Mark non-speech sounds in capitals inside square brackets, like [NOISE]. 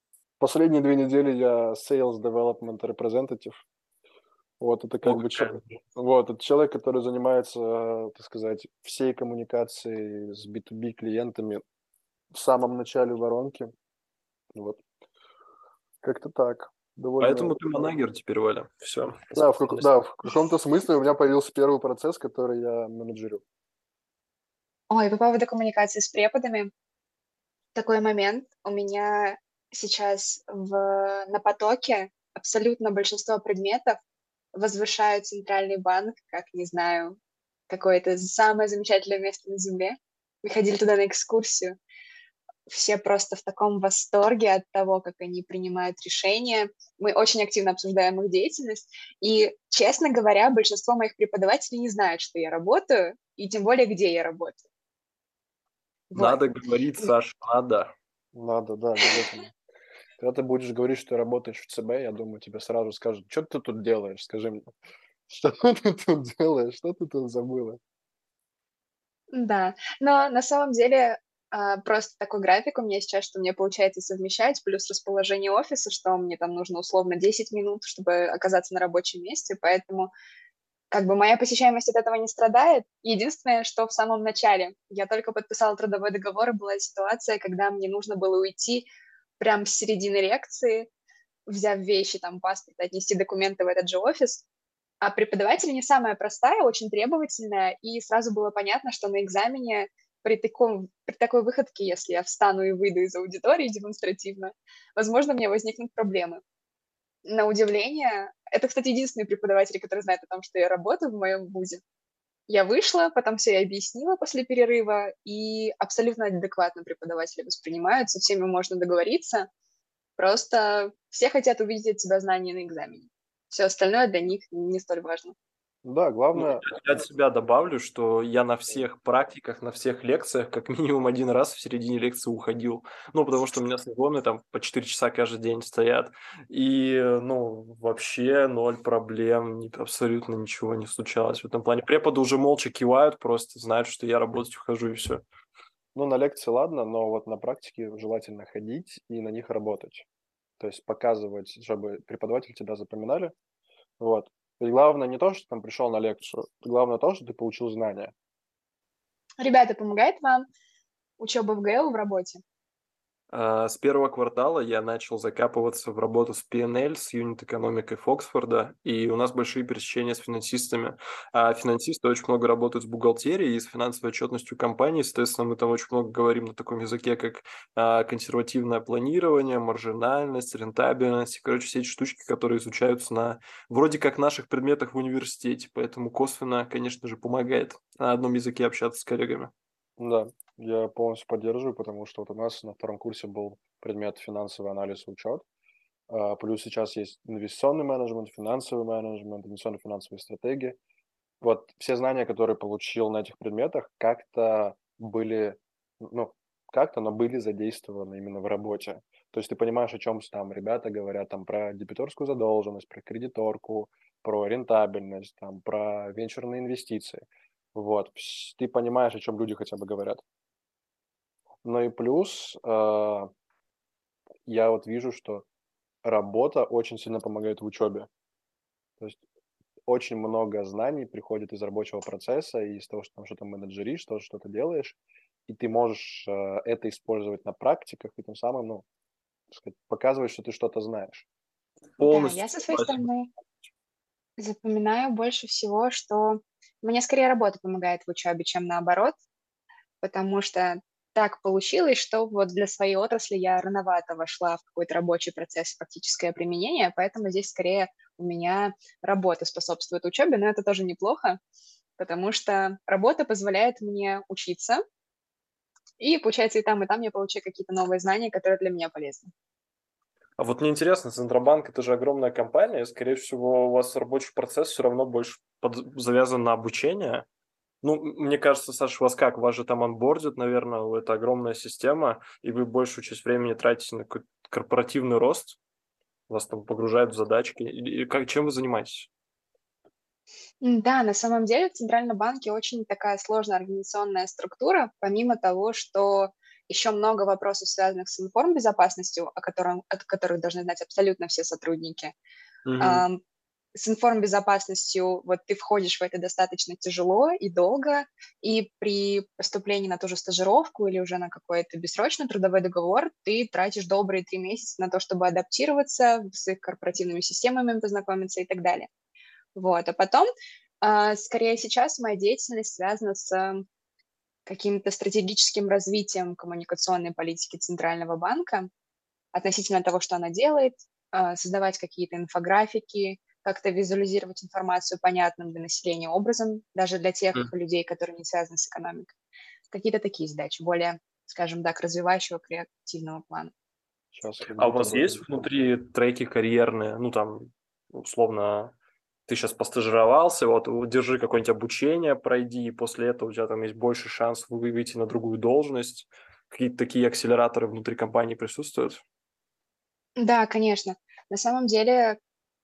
последние две недели я Sales Development Representative. Вот, это как Ох, бы прям. Вот, это человек, который занимается, так сказать, всей коммуникацией с B2B клиентами в самом начале воронки. Вот. Как-то так. Довольно... Поэтому ты манагер теперь, Валя. Все. Да, в, как- да, в каком-то смысле у меня появился первый процесс, который я менеджерю. Ой, по поводу коммуникации с преподами. Такой момент. У меня сейчас в, на потоке абсолютно большинство предметов возвышают Центральный банк, как, не знаю, какое-то самое замечательное место на Земле. Мы ходили туда на экскурсию. Все просто в таком восторге от того, как они принимают решения. Мы очень активно обсуждаем их деятельность. И, честно говоря, большинство моих преподавателей не знают, что я работаю, и тем более, где я работаю. Вот. Надо говорить, Саш, надо. Надо, да, обязательно. Когда ты будешь говорить, что работаешь в ЦБ, я думаю, тебе сразу скажут, что ты тут делаешь, скажи мне. [LAUGHS] Что ты тут делаешь, что ты тут забыла? Да, но на самом деле а, просто такой график у меня сейчас, что мне получается совмещать, плюс расположение офиса, что мне там нужно условно 10 минут, чтобы оказаться на рабочем месте, поэтому как бы моя посещаемость от этого не страдает. Единственное, что в самом начале я только подписала трудовой договор, и была ситуация, когда мне нужно было уйти прямо с середины лекции, взяв вещи, там, паспорт, отнести документы в этот же офис, а преподаватель не самая простая, очень требовательная, и сразу было понятно, что на экзамене при, таком, при такой выходке, если я встану и выйду из аудитории демонстративно, возможно, у меня возникнут проблемы. На удивление, это, кстати, единственный преподаватель, который знает о том, что я работаю в моем вузе. Я вышла, потом все я объяснила после перерыва, и абсолютно адекватно преподаватели воспринимают, со всеми можно договориться, просто все хотят увидеть от тебя знания на экзамене. Все остальное для них не столь важно. Да, Ну, главное, я от себя добавлю, что я на всех практиках, на всех лекциях как [LAUGHS] минимум один раз в середине лекции уходил. Ну, потому что у меня созвоны там по 4 часа каждый день стоят. И, ну, вообще ноль проблем, абсолютно ничего не случалось в этом плане. Преподы уже молча кивают, просто знают, что я работать ухожу и все. ну, на лекции ладно, но вот на практике желательно ходить и на них работать. То есть показывать, чтобы преподаватели тебя запоминали. Вот. И главное не то, что ты там пришел на лекцию, главное то, что ты получил знания. Ребята, помогает вам учеба в ГЭУ в работе? А, С первого квартала я начал закапываться в работу с PNL, с юнит-экономикой Фоксфорда, и у нас большие пересечения с финансистами. А финансисты очень много работают с бухгалтерией и с финансовой отчетностью компании, соответственно, мы там очень много говорим на таком языке, как а, консервативное планирование, маржинальность, рентабельность, и, короче, все эти штучки, которые изучаются на вроде как наших предметах в университете, поэтому косвенно, конечно же, помогает на одном языке общаться с коллегами. Да, я полностью поддерживаю, потому что вот у нас на втором курсе был предмет финансовый анализ и учет. А, Плюс сейчас есть инвестиционный менеджмент, финансовый менеджмент, инвестиционно-финансовые стратегии. Вот все знания, которые получил на этих предметах, как-то были, ну, как-то, но были задействованы именно в работе. То есть ты понимаешь, о чем там ребята говорят там про дебиторскую задолженность, про кредиторку, про рентабельность, там, про венчурные инвестиции. Вот. Ты понимаешь, о чем люди хотя бы говорят. Ну и плюс э, я вот вижу, что работа очень сильно помогает в учебе. То есть очень много знаний приходит из рабочего процесса и из того, что там что-то менеджеришь, что что-то делаешь, и ты можешь э, это использовать на практиках, и тем самым, ну, сказать, показывать, что ты что-то знаешь. Полностью. Да, я со своей стороны запоминаю больше всего, что мне скорее работа помогает в учебе, чем наоборот, потому что так получилось, что вот для своей отрасли я рановато вошла в какой-то рабочий процесс, практическое применение, поэтому здесь скорее у меня работа способствует учебе, но это тоже неплохо, потому что работа позволяет мне учиться, и получается и там, и там я получаю какие-то новые знания, которые для меня полезны. А вот мне интересно, Центробанк это же огромная компания, скорее всего, у вас рабочий процесс все равно больше под... завязан на обучение, ну, мне кажется, Саша, у вас как? Вас же там анбордят, наверное, это огромная система, и вы большую часть времени тратите на корпоративный рост, вас там погружают в задачки. И как, чем вы занимаетесь? Да, на самом деле в Центральном банке очень такая сложная организационная структура, помимо того, что еще много вопросов, связанных с информбезопасностью, о котором, от которых должны знать абсолютно все сотрудники. Угу с информбезопасностью вот ты входишь в это достаточно тяжело и долго, и при поступлении на ту же стажировку или уже на какой-то бессрочный трудовой договор ты тратишь добрые три месяца на то, чтобы адаптироваться, с их корпоративными системами познакомиться и так далее. Вот, а потом, э, скорее сейчас моя деятельность связана с каким-то стратегическим развитием коммуникационной политики Центрального банка относительно того, что она делает, э, создавать какие-то инфографики, как-то визуализировать информацию понятным для населения образом, даже для тех mm. людей, которые не связаны с экономикой. Какие-то такие задачи, более, скажем так, развивающего креативного плана. Сейчас, а у вас есть внутри треки карьерные, ну там, условно, ты сейчас постажировался, вот держи какое-нибудь обучение, пройди, и после этого у тебя там есть больше шанс выйти на другую должность. Какие-то такие акселераторы внутри компании присутствуют? Да, конечно. На самом деле